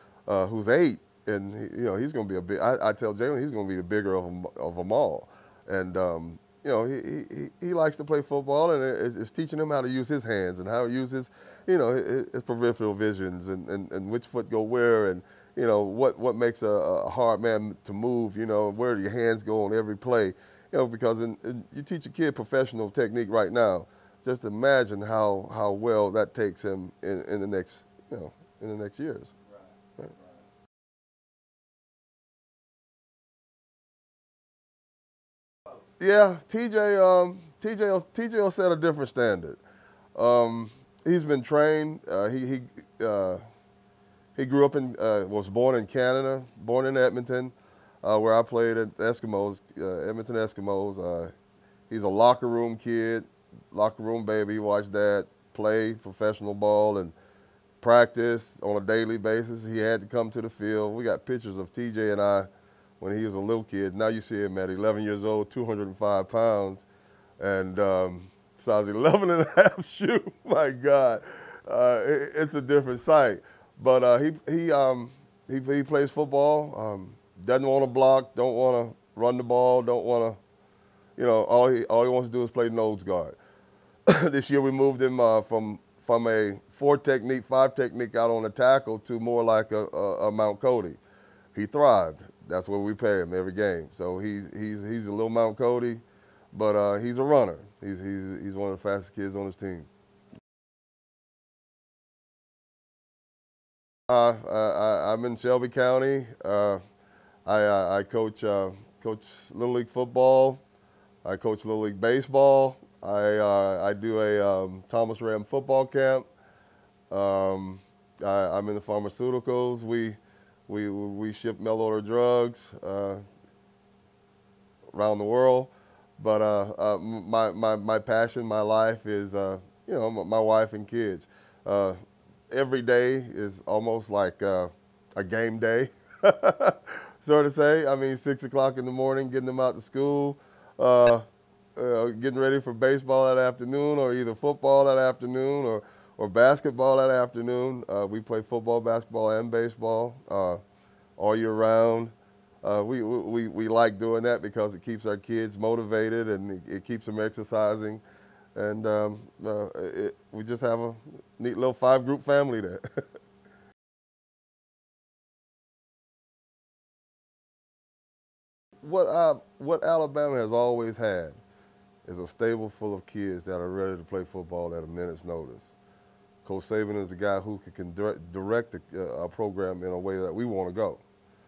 uh, who's eight, and he, you know he's going to be a big. I, I tell Jalen he's going to be the bigger of them, of them all, and um, you know, he, he, he likes to play football and it's, it's, teaching him how to use his hands and how to use his, you know, his, his peripheral visions and, and, and which foot go where and, you know, what, what makes a, a hard man to move, you know, where do your hands go on every play, you know, because in, in, you teach a kid professional technique right now. Just imagine how, how well that takes him in, in the next, you know, in the next years. Yeah, TJ, um, TJ, TJ set a different standard. Um, he's been trained. Uh, he he uh, he grew up in uh, was born in Canada, born in Edmonton, uh, where I played at Eskimos, uh, Edmonton Eskimos. Uh, he's a locker room kid, locker room baby. He watched dad play professional ball and practice on a daily basis. He had to come to the field. We got pictures of TJ and I when he was a little kid. Now you see him at 11 years old, 205 pounds, and um, size 11 and a half shoe. My God, uh, it, it's a different sight. But uh, he he um, he he plays football. Um, doesn't want to block. Don't want to run the ball. Don't want to, you know, all he all he wants to do is play nose guard. this year we moved him uh, from from a four technique, five technique out on the tackle to more like a, a, a Mount Cody. He thrived that's what we pay him every game. So he's he's he's a little Mount Cody, but uh, he's a runner. He's he's he's one of the fastest kids on his team. Uh, I, am in Shelby County. Uh, I, I coach uh, coach Little League football. I coach Little League baseball. I uh, I do a um, Thomas Rayam football camp. Um, I, I'm in the pharmaceuticals. We we, we ship mail order drugs uh, around the world. But uh, uh, my, my, my passion, my life is, uh, you know, my wife and kids. Uh, every day is almost like a game day, sort of say. I mean, 6 o'clock in the morning, getting them out to school, getting ready for baseball that afternoon or either football that afternoon or or basketball that afternoon. Uh, we play football, basketball, and baseball uh, all year round. Uh, we, we, we like doing that because it keeps our kids motivated and it, it keeps them exercising. And um, uh, it, we just have a neat little five group family there. what, I, what Alabama has always had is a stable full of kids that are ready to play football at a minute's notice. Coach Saban is a guy who can direct, direct the, uh, program in a way that we want to go.